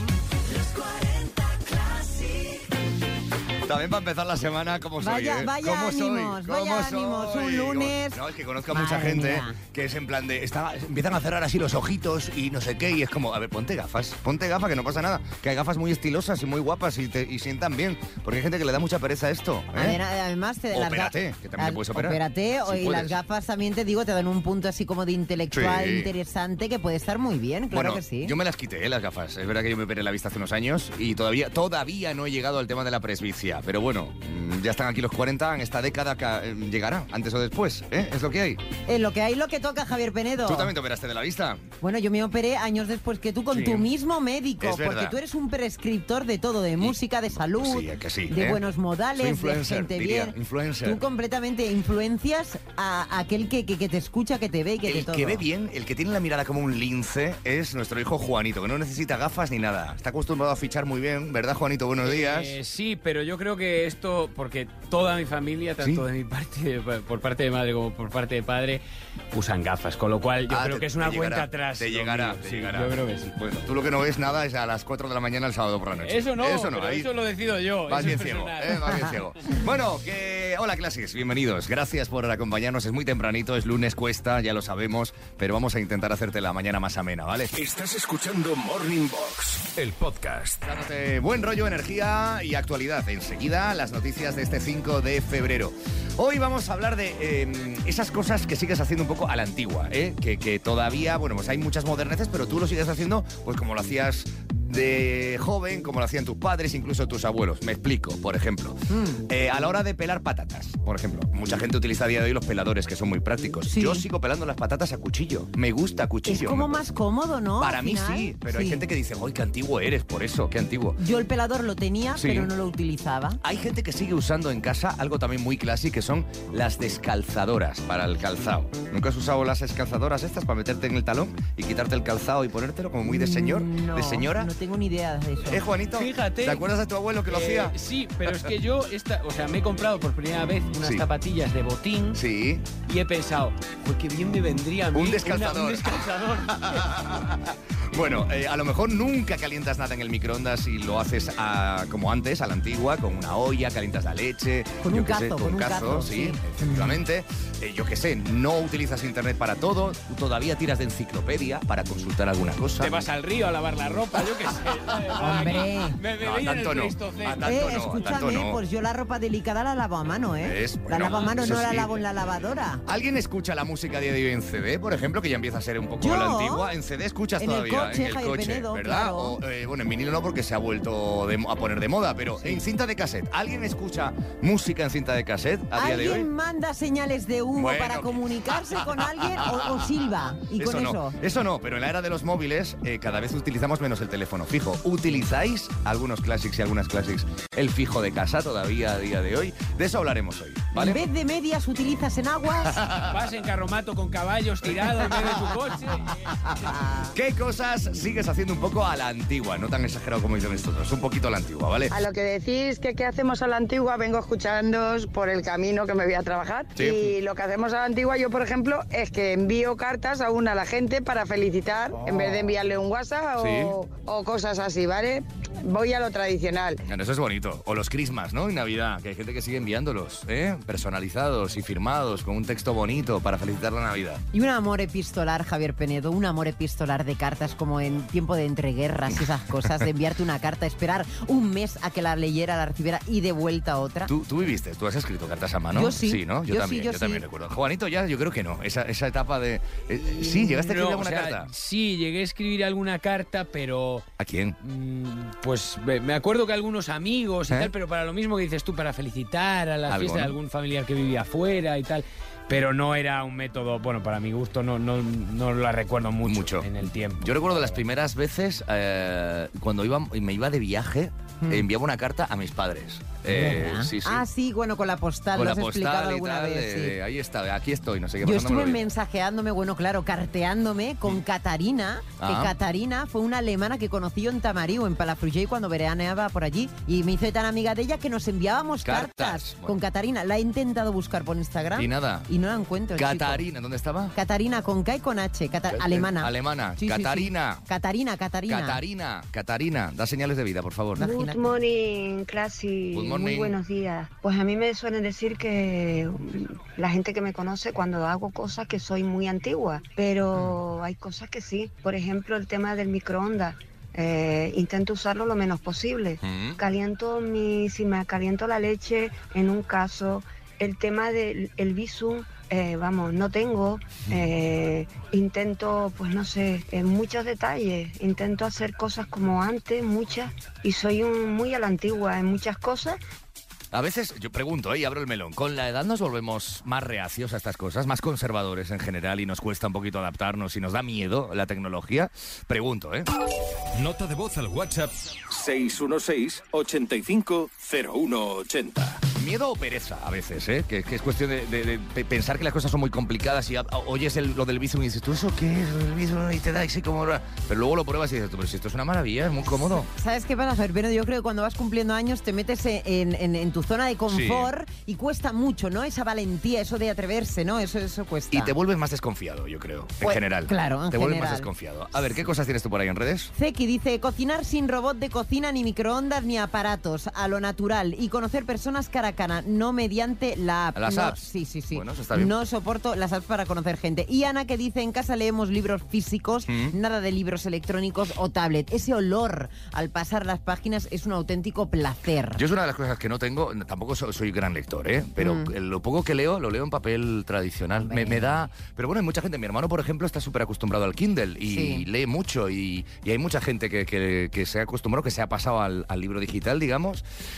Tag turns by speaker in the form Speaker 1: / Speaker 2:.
Speaker 1: los 40 Classic.
Speaker 2: También para empezar la semana, ¿cómo soy?
Speaker 3: Vaya-
Speaker 2: eh?
Speaker 3: vaya
Speaker 2: ¿Cómo soy?
Speaker 3: ánimos,
Speaker 2: ¿Cómo
Speaker 3: vaya
Speaker 2: soy?
Speaker 3: ánimos, un
Speaker 2: ¿Cómo-
Speaker 3: lunes.
Speaker 2: No, es que conozco a mucha
Speaker 3: Madre
Speaker 2: gente
Speaker 3: mía.
Speaker 2: que es en plan de. está- empiezan a cerrar así los ojitos y no sé qué, y es como, a ver, ponte gafas, ponte gafas, que no pasa nada. Que hay gafas muy estilosas y muy guapas y, te, y sientan bien. Porque hay gente que le da mucha pereza esto. ¿eh?
Speaker 3: A ver, además te las
Speaker 2: Opérate,
Speaker 3: gafas-
Speaker 2: que también te puedes operar.
Speaker 3: Opérate,
Speaker 2: Si
Speaker 3: o- y
Speaker 2: puedes.
Speaker 3: las gafas también te digo, te dan un punto así como de intelectual
Speaker 2: Sí.
Speaker 3: interesante que puede estar muy bien, claro
Speaker 2: bueno,
Speaker 3: que sí.
Speaker 2: yo me las quité, eh, las gafas. Es verdad que yo me operé la vista hace unos años y todavía, todavía no he llegado al tema de la presbicia. Pero bueno, mm, ya están aquí los 40, en esta década ca- eh, llegará, antes o después. ¿eh? Es lo que hay.
Speaker 3: En lo que hay, lo que toca, Javier Penedo.
Speaker 2: Tú también te operaste de la vista.
Speaker 3: Bueno, yo me operé años después que tú con
Speaker 2: Sí.
Speaker 3: tu mismo médico,
Speaker 2: Es
Speaker 3: porque
Speaker 2: verdad.
Speaker 3: tú eres un prescriptor de todo, de música, de salud,
Speaker 2: Sí, eh, que sí,
Speaker 3: de
Speaker 2: ¿eh?
Speaker 3: buenos
Speaker 2: Soy
Speaker 3: modales, de
Speaker 2: influencer,
Speaker 3: gente
Speaker 2: diría,
Speaker 3: bien.
Speaker 2: influencer.
Speaker 3: Tú completamente influencias a aquel que, que- que te escucha, que te ve y que te
Speaker 2: El
Speaker 3: todo.
Speaker 2: que ve bien, el que tiene la mirada como un lince, es nuestro hijo Juanito, que no necesita gafas ni nada. Está acostumbrado a fichar muy bien, ¿verdad, Juanito? Buenos días.
Speaker 4: Eh, sí, pero yo creo que esto, porque toda mi familia, tanto
Speaker 2: ¿Sí?
Speaker 4: de mi parte, por parte de madre como por parte de padre, usan gafas, con lo cual yo
Speaker 2: Ah,
Speaker 4: creo
Speaker 2: te-
Speaker 4: que es una
Speaker 2: te
Speaker 4: cuenta
Speaker 2: llegará,
Speaker 4: atrás.
Speaker 2: Te
Speaker 4: lo
Speaker 2: llegará,
Speaker 4: mío.
Speaker 2: te
Speaker 4: Sí,
Speaker 2: llegará.
Speaker 4: Yo creo que sí.
Speaker 2: Bueno, tú lo que no ves nada es a las 4 de la mañana el sábado por la noche.
Speaker 4: Eso no,
Speaker 2: Eso no,
Speaker 4: pero
Speaker 2: ahí-
Speaker 4: eso lo decido yo.
Speaker 2: Vas
Speaker 4: eso
Speaker 2: bien
Speaker 4: es
Speaker 2: ciego,
Speaker 4: personal.
Speaker 2: eh, vas bien ciego. Bueno, que... hola clases, bienvenidos. Gracias por acompañarnos. Es muy tempranito, es lunes, cuesta, ya lo sabemos, pero vamos a intentar hacerte la mañana más amena, ¿vale?
Speaker 5: Estás escuchando Morning Box, el podcast.
Speaker 2: Dándote buen rollo, energía y actualidad. Enseguida las noticias de este 5 de febrero. Hoy vamos a hablar de eh, esas cosas que sigues haciendo un poco a la antigua, ¿eh? que, que todavía, bueno, pues hay muchas moderneces, pero tú lo sigues haciendo pues como lo hacías de joven, como lo hacían tus padres, incluso tus abuelos. Me explico, por ejemplo.
Speaker 3: Hmm.
Speaker 2: Eh, a la hora de pelar patatas, por ejemplo. Mucha gente utiliza a día de hoy los peladores, que son muy prácticos.
Speaker 3: Sí.
Speaker 2: Yo sigo pelando las patatas a cuchillo. Me gusta a
Speaker 3: Es
Speaker 2: cuchillo.
Speaker 3: como
Speaker 2: Me-
Speaker 3: más cómodo, ¿no?
Speaker 2: Para
Speaker 3: Al
Speaker 2: mí
Speaker 3: final.
Speaker 2: sí, pero hay
Speaker 3: Sí.
Speaker 2: gente que dice, uy, qué antiguo eres, por eso, qué antiguo.
Speaker 3: Yo el pelador lo tenía,
Speaker 2: Sí.
Speaker 3: pero no lo utilizaba.
Speaker 2: Hay gente que sigue usando en casa algo también muy clásico, que son las descalzadoras para el calzado. ¿Nunca has usado las descalzadoras estas para meterte en el talón y quitarte el calzado y ponértelo como muy de señor,
Speaker 3: No,
Speaker 2: de señora?
Speaker 3: No tengo ni idea de eso.
Speaker 2: ¿Eh, Juanito?
Speaker 4: Fíjate.
Speaker 2: ¿Te acuerdas de tu abuelo que lo
Speaker 4: Eh,
Speaker 2: hacía?
Speaker 4: sí, pero es que yo esta, o sea, me he comprado por primera vez unas
Speaker 2: Sí.
Speaker 4: zapatillas de botín
Speaker 2: Sí.
Speaker 4: y he pensado, pues qué bien me vendría a mí
Speaker 2: Un
Speaker 4: una-
Speaker 2: descalzador.
Speaker 4: un descalzador.
Speaker 2: Bueno, eh, a lo mejor nunca calientas nada en el microondas y lo haces a- como antes, a la antigua, con una olla, calientas la leche.
Speaker 3: Con
Speaker 2: yo
Speaker 3: un
Speaker 2: qué sé,
Speaker 3: cazo,
Speaker 2: con un cazo, sí, efectivamente. Eh, yo qué sé, no utilizas internet para todo, tú todavía tiras de enciclopedia para consultar alguna cosa.
Speaker 4: Te vas al río a lavar la ropa, yo qué sé.
Speaker 3: Hombre.
Speaker 4: Me
Speaker 2: No,
Speaker 4: bebí en
Speaker 2: tanto
Speaker 4: el
Speaker 2: no.
Speaker 4: Pleistoceno.
Speaker 2: A tanto
Speaker 3: Eh,
Speaker 2: no, a
Speaker 3: escúchame,
Speaker 2: tanto no.
Speaker 3: pues yo la ropa delicada la lavo a mano, ¿eh?
Speaker 2: Es,
Speaker 3: la
Speaker 2: bueno,
Speaker 3: lavo a mano,
Speaker 2: eso
Speaker 3: no la
Speaker 2: sí.
Speaker 3: lavo en la lavadora.
Speaker 2: ¿Alguien escucha la música a día de hoy en CD, por ejemplo, que ya empieza a ser un poco
Speaker 3: Yo.
Speaker 2: a la antigua? En CD escuchas
Speaker 3: En el
Speaker 2: todavía,
Speaker 3: coche,
Speaker 2: en el
Speaker 3: Javier
Speaker 2: coche,
Speaker 3: Penedo,
Speaker 2: ¿verdad?
Speaker 3: claro.
Speaker 2: O, eh, bueno, en vinilo no porque se ha vuelto de mo- a poner de moda, pero en cinta de cassette. ¿Alguien escucha música en cinta de cassette a día de hoy?
Speaker 3: ¿Alguien manda señales de humo
Speaker 2: Bueno.
Speaker 3: para comunicarse con alguien o, o silba? Y
Speaker 2: eso
Speaker 3: con
Speaker 2: no,
Speaker 3: eso.
Speaker 2: eso no, pero en la era de los móviles eh, cada vez utilizamos menos el teléfono fijo. ¿Utilizáis algunos classics y algunas classics el fijo de casa todavía a día de hoy? De eso hablaremos hoy, ¿vale?
Speaker 3: En vez de medias utilizas enaguas.
Speaker 4: Vas en carromato con caballos tirados en vez de tu coche.
Speaker 2: ¿Qué cosas sigues haciendo un poco a la antigua? No tan exagerado como dicen estos dos, un poquito a la antigua, ¿vale?
Speaker 6: A lo que decís que qué hacemos a la antigua, vengo escuchándoos por el camino que me voy a trabajar.
Speaker 2: Sí.
Speaker 6: Y lo que hacemos a la antigua, yo por ejemplo, es que envío cartas aún a la gente para felicitar, en vez de enviarle un WhatsApp o, o cosas así, ¿vale? Voy a lo tradicional.
Speaker 2: Bueno, eso es bonito. O los Christmas, ¿no? Y Navidad, que hay gente que sigue enviándolos, ¿eh? Personalizados y firmados con un texto bonito para felicitar la Navidad.
Speaker 3: Y un amor epistolar, Javier Penedo, un amor epistolar de cartas como en tiempo de entreguerras y esas cosas, de enviarte una carta, esperar un mes a que la leyera, la recibiera y de vuelta otra.
Speaker 2: ¿Tú, tú viviste, tú has escrito cartas a mano.
Speaker 3: Yo sí.
Speaker 2: Sí, ¿no? Yo,
Speaker 3: Yo sí,
Speaker 2: también,
Speaker 3: yo
Speaker 2: yo, también
Speaker 3: sí.
Speaker 2: recuerdo. Juanito, ya yo creo que no. Esa, esa etapa de. eh, eh, sí, llegaste a escribir
Speaker 4: No, o
Speaker 2: alguna
Speaker 4: sea,
Speaker 2: carta.
Speaker 4: Sí, llegué a escribir alguna carta, pero.
Speaker 2: ¿A quién?
Speaker 4: mm, Pues me me acuerdo que algunos amigos y
Speaker 2: ¿Eh?
Speaker 4: tal, pero para lo mismo que dices tú, para felicitar a la
Speaker 2: Algo,
Speaker 4: fiesta de
Speaker 2: ¿no?
Speaker 4: algún familiar que vivía afuera y tal. Pero no era un método, bueno, para mi gusto no, no, no la recuerdo mucho,
Speaker 7: Mucho.
Speaker 4: en el tiempo.
Speaker 2: Yo recuerdo las primeras veces eh, cuando iba, me iba de viaje, enviaba una carta a mis padres. Eh,
Speaker 3: ¿Verdad?
Speaker 2: sí, sí.
Speaker 3: Ah, sí, bueno, con la postal,
Speaker 2: Con
Speaker 3: lo
Speaker 2: la
Speaker 3: has explicado
Speaker 2: postal y
Speaker 3: alguna
Speaker 2: tal.
Speaker 3: vez. sí.
Speaker 2: eh, ahí está, aquí estoy, no sé qué.
Speaker 3: Yo
Speaker 2: pasándomelo
Speaker 3: estuve
Speaker 2: bien. Mm.
Speaker 3: mensajeándome, bueno, claro, carteándome con Catarina,
Speaker 2: Ah.
Speaker 3: que Catarina fue una alemana que conocí yo en Tamariu, en Palafrugell, cuando veraneaba por allí, y me hice tan amiga de ella que nos enviábamos cartas,
Speaker 2: Cartas, bueno.
Speaker 3: con Catarina. La he intentado buscar por Instagram
Speaker 2: Y nada.
Speaker 3: y no la encuentro. chico.
Speaker 2: Catarina, ¿dónde estaba?
Speaker 3: Catarina con K y con H, cata- alemana.
Speaker 2: Alemana.
Speaker 3: Sí, sí, sí.
Speaker 2: Catarina.
Speaker 3: Catarina, Catarina.
Speaker 2: Catarina, Catarina, da señales de vida, por favor.
Speaker 3: Imagínate.
Speaker 8: Good morning, classy.
Speaker 2: Good
Speaker 8: Muy
Speaker 2: morning.
Speaker 8: buenos días. Pues a mí me suelen decir que mm, la gente que me conoce cuando hago cosas que soy muy antigua,
Speaker 2: Mm.
Speaker 8: pero hay cosas que sí. Por ejemplo, el tema del microondas. Eh, intento usarlo lo menos posible.
Speaker 2: Mm.
Speaker 8: Caliento mi, si me caliento la leche, en un caso, el tema del el visum, eh, vamos, no tengo. Eh, intento, pues no sé, en muchos detalles. Intento hacer cosas como antes, muchas. Y soy un, muy a la antigua en muchas cosas.
Speaker 2: A veces, yo pregunto, ¿eh? y abro el melón, con la edad nos volvemos más reacios a estas cosas, más conservadores en general y nos cuesta un poquito adaptarnos y nos da miedo la tecnología. Pregunto, ¿eh?
Speaker 5: Nota de voz al WhatsApp 616-850180.
Speaker 2: Miedo o pereza a veces, ¿eh? Que, que es cuestión de, de- de pe- pensar que las cosas son muy complicadas y a- a- oyes el- lo del bizum y dices, ¿tú eso qué es? El bizum y te da así como... Pero luego lo pruebas y dices, tú, pero si esto es una maravilla, es muy cómodo.
Speaker 3: ¿Sabes qué pasa, Ferpero? Yo creo que cuando vas cumpliendo años te metes en, en- en tu zona de confort y cuesta mucho, ¿no? Esa valentía, eso de atreverse, ¿no? Eso, eso cuesta.
Speaker 2: Y te vuelves más desconfiado, yo creo, en
Speaker 3: Pues,
Speaker 2: general.
Speaker 3: claro, en
Speaker 2: Te vuelves más
Speaker 3: general.
Speaker 2: desconfiado. A ver, ¿qué cosas tienes tú por ahí en redes?
Speaker 3: Zeki dice, cocinar sin robot de cocina, ni microondas, ni aparatos, a lo natural y conocer personas cara a cara, no mediante la app.
Speaker 2: Las
Speaker 3: No-
Speaker 2: apps.
Speaker 3: Sí, sí, sí.
Speaker 2: Bueno, eso está bien.
Speaker 3: No soporto las apps para conocer gente. Y Ana que dice, en casa leemos libros físicos,
Speaker 2: Mm.
Speaker 3: nada de libros electrónicos o tablet. Ese olor al pasar las páginas es un auténtico placer.
Speaker 2: Yo es una de las cosas que no tengo, tampoco so- soy gran lector, ¿eh? pero
Speaker 3: Mm.
Speaker 2: lo poco que leo, lo leo en papel tradicional. Me, me da. Pero bueno, hay mucha gente. Mi hermano, por ejemplo, está súper acostumbrado al Kindle y
Speaker 3: Sí.
Speaker 2: lee mucho. Y, y hay mucha gente que, que- que se ha acostumbrado, que se ha pasado al, al libro digital, digamos,